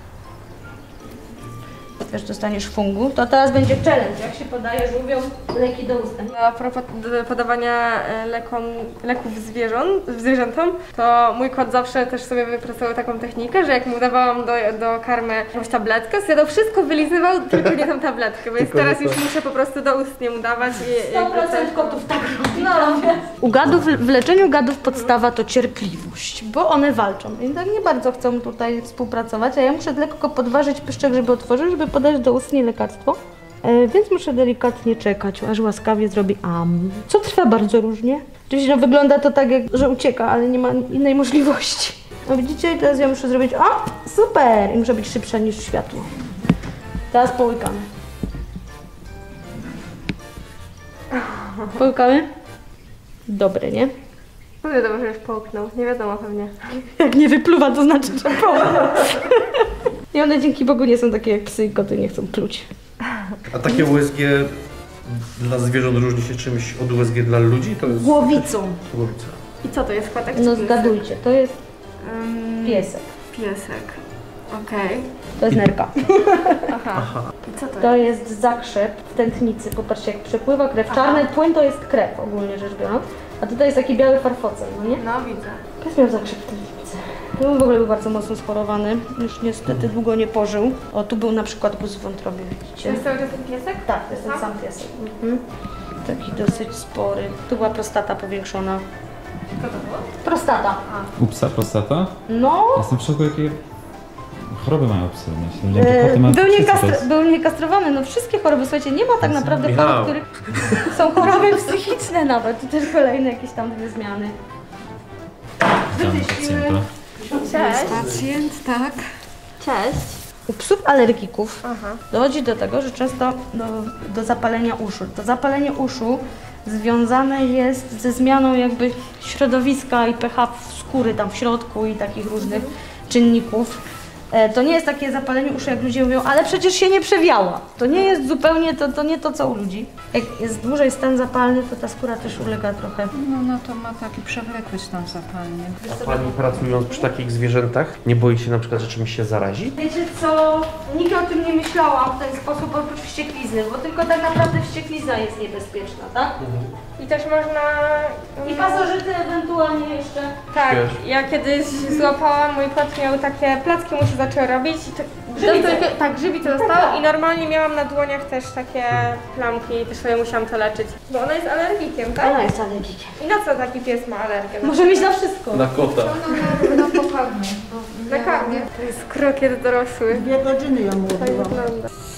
Też dostaniesz fungu. To teraz będzie challenge, jak się podaje żółwiom leki do ust. A propos podawania e, lekom, leków zwierząt, zwierzętom, to mój kot zawsze też sobie wypracował taką technikę, że jak mu dawałam do, do karmy jakąś tabletkę, zjadał wszystko, wylizywał, tylko nie tą tabletkę, więc Tylko teraz już muszę po prostu do ust nie mu dawać. I, jakby 100% coś- kotów tak robi. No. U gadów, w leczeniu gadów podstawa to cierpliwość, bo one walczą i tak nie bardzo chcą tutaj współpracować, a ja muszę lekko podważyć pyszczek, żeby otworzyć, żeby podać do ustnie lekarstwo. E, więc muszę delikatnie czekać, aż łaskawie zrobi am. Co trwa bardzo różnie. Oczywiście no, wygląda to tak, jak, że ucieka, ale nie ma innej możliwości. No widzicie, teraz ja muszę zrobić, o, super! I muszę być szybsza niż światło. Teraz połykamy. Połykamy? Dobre, nie? No wiadomo, że już połknął, nie wiadomo pewnie. Jak nie wypluwa, to znaczy, że połykał. I one dzięki Bogu nie są takie jak psy i koty, nie chcą pluć. A takie USG dla zwierząt różni się czymś od USG dla ludzi? To jest Głowicą. głowica. I co to jest kotek? No piesek? zgadujcie, to jest Ym, piesek. Piesek. Okej. To jest nerka. Aha. I co to jest? To jest zakrzep w tętnicy. Popatrzcie, jak przepływa krew. Czarny płyn to jest krew ogólnie rzecz biorąc. A tutaj jest taki biały farfocel, no nie? No widzę. Pies miał zakrzep w tętnicy. On w ogóle był bardzo mocno schorowany. Już niestety długo nie pożył. O, tu był na przykład guz w wątrobie, To widzicie? jest cały czas ten piesek? Tak, to jest ten sam piesek. Mhm. Taki dosyć spory. Tu była prostata powiększona. Co to było? Prostata. U psa prostata? No, Jestem w szoku, jakie choroby mają psy. Mają E, był, niekastr- był niekastrowany. No wszystkie choroby, słuchajcie, nie ma tak naprawdę chorób, których są choroby psychiczne nawet. To też kolejne jakieś tam dwie zmiany. Pacjenta. Cześć. Pacjent, tak. Cześć. U psów alergików Aha. dochodzi do tego, że często do, do zapalenia uszu. To zapalenie uszu związane jest ze zmianą jakby środowiska i pH skóry tam w środku i takich różnych czynników. E, To nie jest takie zapalenie uszu, jak ludzie mówią, ale przecież się nie przewiała. To nie jest zupełnie, to, to nie to co u ludzi. Jak jest dłużej stan zapalny, to ta skóra też ulega trochę. No, no to ma taki przewlekły stan zapalny. A pani pracując przy takich zwierzętach nie boi się na przykład, że czymś się zarazi? Wiecie co, nigdy o tym nie myślałam w ten sposób oprócz wścieklizny, bo tylko tak naprawdę wścieklizna jest niebezpieczna, tak? I też można... I pasożyty ewentualnie jeszcze. Tak, Wiesz. ja kiedyś złapałam, mój kot miał takie placki, mu się zaczęły robić. I tak- Grzybice. dostał- Tak, grzybice dostał i normalnie miałam na dłoniach też takie plamki i też sobie musiałam to leczyć. Bo ona jest alergikiem, tak? Ona jest alergikiem. I na co taki pies ma alergię? Może mieć na wszystko. Na kota. No pokarmie. Na karmię. To jest krokiet dorosły. Dwie godziny ją Tak mówiłam. wygląda.